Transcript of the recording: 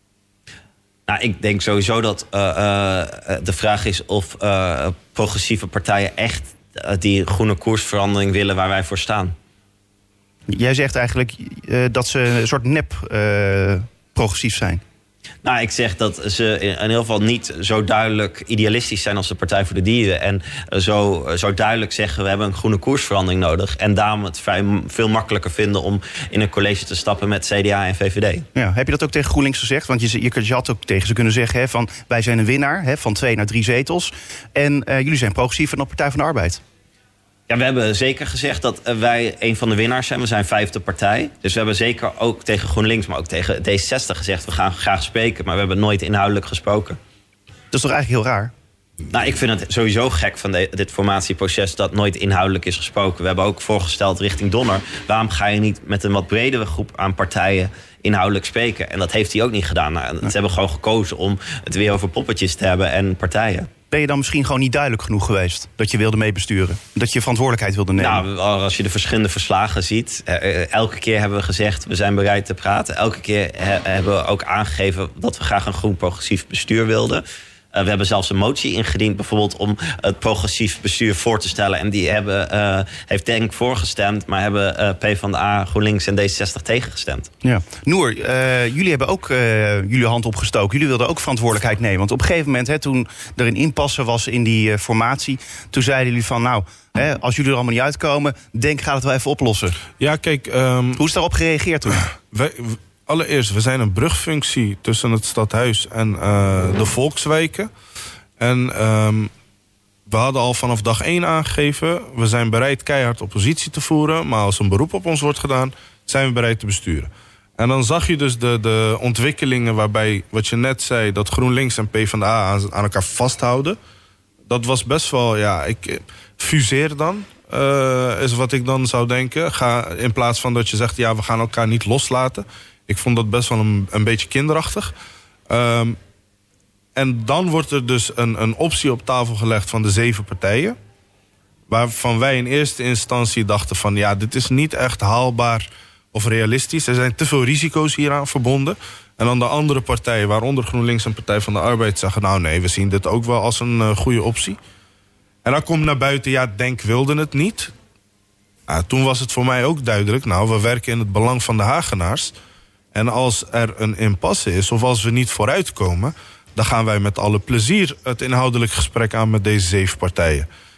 Nou, ik denk sowieso dat eh, eh, de vraag is of eh, progressieve partijen echt die groene koersverandering willen waar wij voor staan. Jij zegt eigenlijk dat ze een soort nep progressief zijn. Nou, ik zeg dat ze in ieder geval niet zo duidelijk idealistisch zijn als de Partij voor de Dieren. En eh, zo, zo duidelijk zeggen we hebben een groene koersverandering nodig. En daarom het veel makkelijker vinden om in een college te stappen met CDA en VVD. Ja, heb je dat ook tegen GroenLinks gezegd? Want je, je, had ook tegen ze kunnen zeggen hè, van wij zijn een winnaar hè, van twee naar drie zetels. En eh, jullie zijn progressiever dan de Partij van de Arbeid. Ja, we hebben zeker gezegd dat eh, wij een van de winnaars zijn. We zijn vijfde partij. Dus we hebben zeker ook tegen GroenLinks, maar ook tegen D60 gezegd... we gaan graag spreken, maar we hebben nooit inhoudelijk gesproken. Dat is toch eigenlijk heel raar? Nou, ik vind het sowieso gek van de- dit formatieproces dat nooit inhoudelijk is gesproken. We hebben ook voorgesteld richting Donner. Waarom ga je niet met een wat bredere groep aan partijen inhoudelijk spreken? En dat heeft hij ook niet gedaan. Nou, Ze hebben gewoon gekozen om het weer over poppetjes te hebben en partijen. Ben je dan misschien gewoon niet duidelijk genoeg geweest dat je wilde meebesturen? Dat je verantwoordelijkheid wilde nemen? Nou, als je de verschillende verslagen ziet, eh, eh, elke keer hebben we gezegd we zijn bereid te praten. Elke keer hebben we ook aangegeven dat we graag een groen progressief bestuur wilden. Eh, we hebben zelfs een motie ingediend, bijvoorbeeld om het progressief bestuur voor te stellen. En die hebben, eh, heeft Denk voorgestemd, maar hebben eh PvdA, GroenLinks en D66 tegengestemd. Ja. Noor, eh, jullie hebben ook eh, jullie hand opgestoken. Jullie wilden ook verantwoordelijkheid nemen. Want op een gegeven moment, hè, toen er een impasse was in die eh, formatie... toen zeiden jullie van, nou, hè, als jullie er allemaal niet uitkomen... denk, gaat het wel even oplossen. Ja, kijk, ehm, Hoe is daarop gereageerd toen? wij, allereerst, we zijn een brugfunctie tussen het stadhuis en eh, de volkswijken. En ehm, we hadden al vanaf dag één aangegeven... we zijn bereid keihard oppositie te voeren... maar als een beroep op ons wordt gedaan, zijn we bereid te besturen. En dan zag je dus de, de ontwikkelingen waarbij, wat je net zei... dat GroenLinks en PvdA aan, aan elkaar vasthouden. Dat was best wel, ja, ik eh, fuseer dan... eh, is wat ik dan zou denken. Ga, in plaats van dat je zegt, ja, we gaan elkaar niet loslaten. Ik vond dat best wel een, een beetje kinderachtig. Ehm, en dan wordt er dus een, een optie op tafel gelegd van de zeven partijen. Waarvan wij in eerste instantie dachten van... ja, dit is niet echt haalbaar of realistisch. Er zijn te veel risico's hieraan verbonden. En dan de andere partijen, waaronder GroenLinks en Partij van de Arbeid... zeggen, nou nee, we zien dit ook wel als een eh, goede optie. En dan komt naar buiten, ja, Denk wilde het niet. Toen was het voor mij ook duidelijk... nou, we werken in het belang van de Hagenaars... En als er een impasse is, of als we niet vooruitkomen... dan gaan wij met alle plezier het inhoudelijk gesprek aan met deze zeven partijen.